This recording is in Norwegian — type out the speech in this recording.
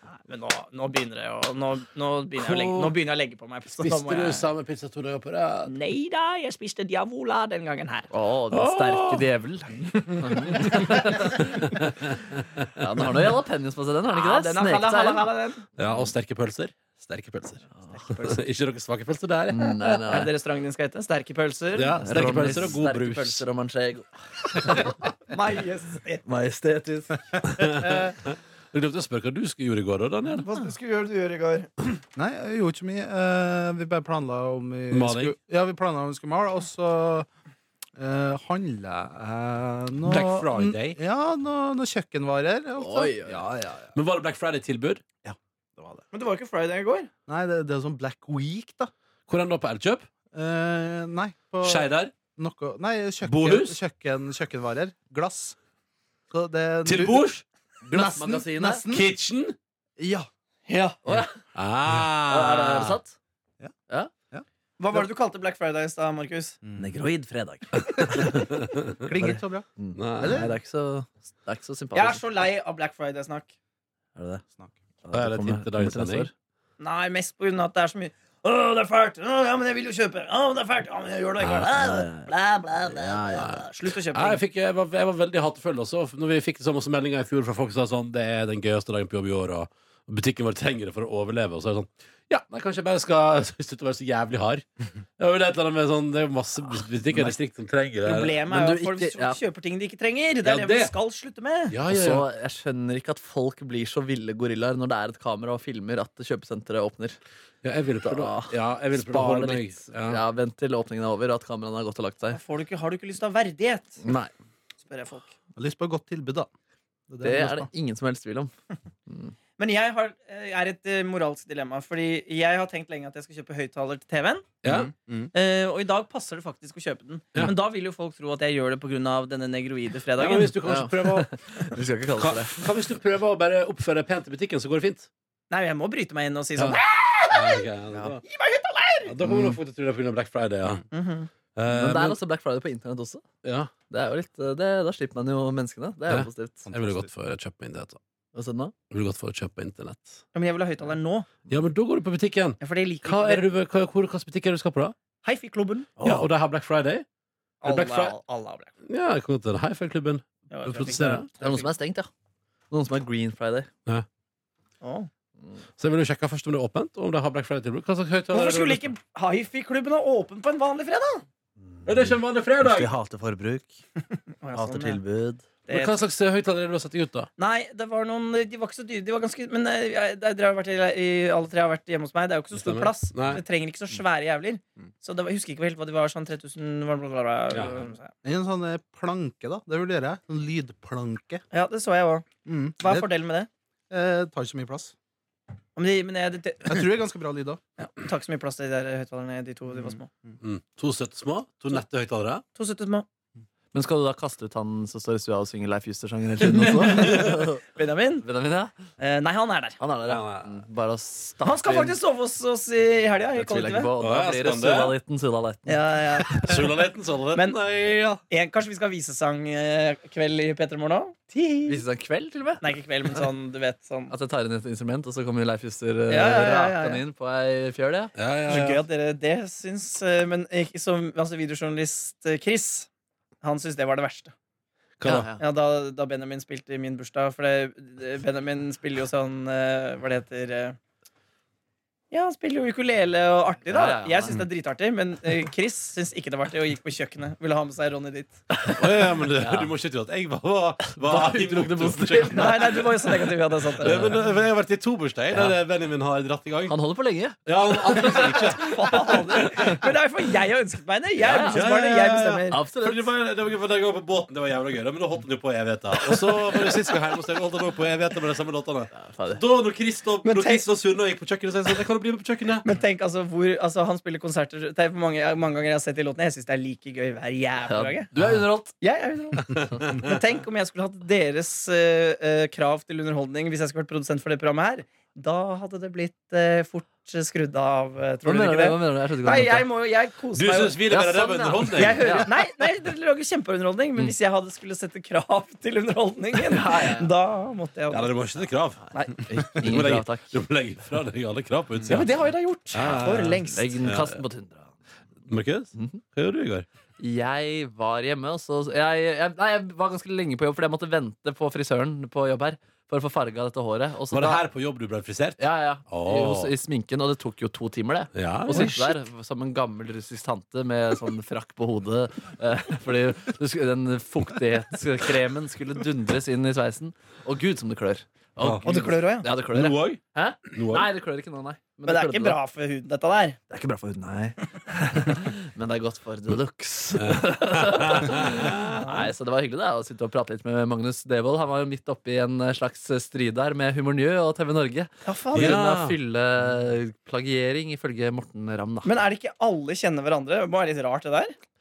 Men nå, nå begynner det å nå, nå, begynner jeg å legge, nå begynner jeg å legge på meg. Så da må Spiste du jeg... samme pizza to dager på rad? Nei da, jeg spiste diavola den gangen her. Å, den sterke djevel. ja, den har noe jalapeños på seg, den har den ikke Ja, det? den er Snek halla, seg halla, inn. halla, den. Ja, og sterke pølser. Sterke pølser. Mm. ikke noen svake pølser der. Nei, nei, Er det nei. det restauranten din skal hete? Sterke pølser? Ja, sterke Romlis, pølser og god sterke brus. pølser og manchego. Majestet. Majestetisk. Du glemte å spørre hva du skulle gjøre i går, da, Daniel. Hva skulle du gjøre i går? Nei, jeg gjorde ikke mye. Eh, vi bare planla om vi Maling? skulle Ja, vi planla om vi skulle male, og så uh, handla jeg noe Black Friday? N- Ja, noe, noe kjøkkenvarer. altså. Oi, oi. Ja, ja, ja. Men var det Black Friday-tilbud? Det var det. Men det var jo ikke Friday i går. Nei, det, det er sånn Black Week, da. Hvordan da på Elkjøp? Eh, nei, på Skeidar? noe Nei, kjøkken, Bohus? kjøkken, kjøkkenvarer. Glass. Så det- Til bords? Nesten. Glassmagasinet. nesten. Kitchen? Ja. Er det er det Ah. sant? Hva var det du kalte Black Friday i stad, Markus? Mm. Negroid fredag. Klinger ikke så bra. Nei, Nei. det er ikke så, det er ikke så Jeg er sympatisk. så lei av Black Friday-snakk. Er det det? Snakk. Ja, Da er det et kommer- hint til dagens kommer neste sending. år. Nei, mest på grunn av at det er så mye Åh, det er fælt! Åh, ja, men jeg vil jo kjøpe! Åh, det er fælt! Ja, men jeg gjør det ikke! Ja, Blæ, ja, ja. blæ, blæ, blæ. Ja, ja. Slutt å kjøpe Nei, jeg, ting. fikk, jeg, var, jeg var veldig hatefull også. Når vi fikk så masse meldinger i fjor fra folk som sa sånn Det er den gøyeste dagen på jobb i år, og butikken vår trenger det for å overleve. Og så er det sånn Ja, nei, kanskje jeg bare skal slutte å være så jævlig hard. Det er jo et eller annet med sånn Det er Ah, masse butikker i distriktet som trenger det. Problemet Men er jo du at folk ikke- ja. kjøper ting de ikke trenger. Det Ja, er det vi det. skal slutte med. Ja, Og ja, så, ja. jeg skjønner ikke at folk blir så ville gorillaer når det er et kamera og filmer at kjøpesenteret åpner. ja jeg ville prøve å- ja, jeg ville prøve Spar å holde det meg Ah, litt. ja. Ja, Vent til åpningen er over og at kameraene har gått og lagt Da seg. får du ikke, har du ikke lyst til å ha verdighet? Nei, Spør jeg folk. Jeg har lyst på et godt tilbud, da. Det Det jeg er har det lyst på. ingen som helst tvil om. Men jeg har, eh, er et eh, moralsk dilemma. Fordi jeg har tenkt lenge at jeg skal kjøpe høyttaler til TV-en. Ja. Mhm. eh, Og i dag passer det faktisk å kjøpe den. Ja. Men da vil jo folk tro at jeg gjør det pga. denne negroide Ja, fredagen. men hvis du kanskje Ja. prøver å, Vi skal ikke kalle hva, det det. hva hvis du prøver å bare oppføre deg pent i butikken, så går det fint? Nei, jeg må bryte meg inn og si Ja. sånn. Ja, ok, ja, da- Ja, Da kommer nok folk til å tro det er pga. Black Friday, ja. Men Mhm. Eh, det er men, også Black Friday på internett også. ja. Det er jo litt, eh, det, da slipper man jo menneskene. Det er Ja. jo positivt. Jeg ville gått for å kjøpe meg inn det. altså. Hva sa du nå? Jeg ville gått for å kjøpe på internett. Ja, men jeg vil ha høyttaler nå. Ja, men da går du på butikken. Ja, for det liker Hva ikke er det du, hva, hvor, hvilken butikk er det du skal på, da? Hifi-klubben. Ja, Og de har Black Friday? Er det Alle, Black Fri- alle, alle har Black Ja, jeg kan gå til Haifa-klubben. Ja, Du trafikk- protesterer? Det er noen som er stengt, ja. Noen som er Green Friday. Å. Så jeg vil jo sjekke først om det er åpent, og om de har Black Friday-tilbud. Hva slags høyttaler er Hvorfor det du- skulle ikke hifi-klubben ha åpen på en vanlig fredag? Ja, Det er ikke en vanlig fredag! De hater forbruk, Å, ja, hater sånn, ja. tilbud. Men hva slags eh, høyttaler er det du har satt ut, da? Nei, det var noen De var ikke så dyre. De var ganske, men eh, jeg, det- dere har vært, i- i- alle tre har vært hjemme hos meg. Det er jo ikke så stor Stemmer. plass. Nei. Mm. Det trenger ikke så svære jævler. Så det var, jeg husker ikke helt hva de var. Sånn 3000 bla, bla, bla, bla. Ja. Ja. En sånn eh, planke, da. Det vurderer jeg. Sånn lydplanke. det så jeg òg. Mm. Hva er det fordelen med det? eh, tar ikke så mye plass. Men, de, men jeg, det, det Jeg tror det er ganske bra lyd òg. ja, det tar ikke så mye plass til de der høyttalerne, de to. De var små. Mm. To søte små, to nette høyttalere. To søtte små. Men skal du da kaste ut han som står i stua og synger Leif Juster-sangen hele tiden også? Benjamin? Benjamin, ja. Eh, nei, han er der. Han er der, ja. Mm, Bare å stappe Han skal inn. faktisk sove hos oss i helga. i Det tviler jeg kollektivet. ikke på. Da Å, ja, blir det skal han det? Sudaliten, Sudaliten. Ja, ja. Sulaleten, sulaleten. Men en, kanskje vi skal ha visesangkveld i P3 Morgen òg? Viste seg en kveld, til og med. Nei, ikke kveld, men sånn, du vet sånn. At jeg tar inn et instrument, og så kommer Leif Juster ja, Ja, ja, ja, ja, ja. rakende inn på ei fjøl. Ja. Ja, ja, Så ja. gøy at dere det syns. eh, Men ikke som altså, videojournalist eh, Chris, han syns det var det verste. Hva da? Ja, ja. Ja, da, da Benjamin spilte i min bursdag. For det, Benjamin spiller jo sånn eh, Hva det heter eh, Ja, han spiller jo ukulele og artig, da. Ja, ja, ja. Jeg syns det er dritartig, men eh, Chris syns ikke det var artig og gikk på kjøkkenet. Ville ha med seg Ronny dit. Å, ja, men du, du må ikke tro at jeg var, var, var utelukkende positiv. Nei, nei, du var jo så negativ. Ja, det er sant. Ja, men, eh, jeg har vært i to bursdager der eh, vennen min har dratt i gang. Han holder på lenge. Ja, han, han, Fader. Men det er for jeg har ønsket meg det. Jeg er Ja, ja, bursdagsbarnet, ja, ja, ja. jeg bestemmer. For det var, det var, for den gangen på båten, det var jævla gøy, da, men da holdt han jo på evigheter. Og så var det sist gang hjemme hos deg, holdt han også på evigheter med de samme låtene. ferdig. Da når Kristoff Men tenk- og Sunna gikk på kjøkkenet, så jeg sa jeg kan du bli med på kjøkkenet. Men tenk, altså, hvor, altså han spiller konserter Det er for mange, mange ganger jeg har sett de låtene. Jeg syns det er like gøy hver jævla gang. jeg. Du er underholdt. Jeg er underholdt. Men tenk om jeg skulle hatt deres eh, eh, krav til underholdning hvis jeg skulle vært produsent for det programmet her. Da hadde det blitt eh, fort skrudd av, eh, Hva tror mener dere du? ikke Hva det? mener du? Jeg skjønte ikke hva du Nei, jeg mente. må jo Jeg koser Du meg jo. syns vi leverer Ja, ræv sånn, ja. underholdning? Jeg hører, nei, nei, dere lager kjempeunderholdning, men hvis jeg hadde skulle sette krav til underholdningen, da måtte jeg Ja, men det var ikke et krav. Ingen Du må bra, legge- takk. Du må legge fra deg alle krav på Ja, utsida. men det har jeg da gjort. ja, ja. For lengst. Legg den kasten på tundra. Markus, hva gjorde du i går? Jeg var hjemme, og så jeg, jeg, Nei, jeg var ganske lenge på jobb, fordi jeg måtte vente på frisøren på jobb her for å få farga dette håret. Og så Var det da- her på jobb du ble frisert? Ja, ja. I, Åh. hos, I sminken, og det tok jo to timer, det. Ja, Å sitte der som en gammel russisk tante med sånn frakk på hodet eh, fordi du skulle, den fuktighetskremen skulle dundres inn i sveisen. Å gud, som det klør. Å, Ja. Gud. Og det klør òg, ja. Ja, det klør. Nå ja. òg? Hæ? Nå òg? Nei, det klør ikke nå, nei. Men det er ikke bra for huden, dette der. Det er ikke bra for huden, nei. Men det er godt for the looks. nei, så det var hyggelig da, å sitte og prate litt med Magnus Devold. Han var jo midt oppi en eh, slags strid der med Humor Njø og TV Norge. Ja, På faen. grunn Ja. av fylleplagiering, ifølge Morten Ramm, da. Men er det ikke alle kjenner hverandre? Det må være litt rart, det der.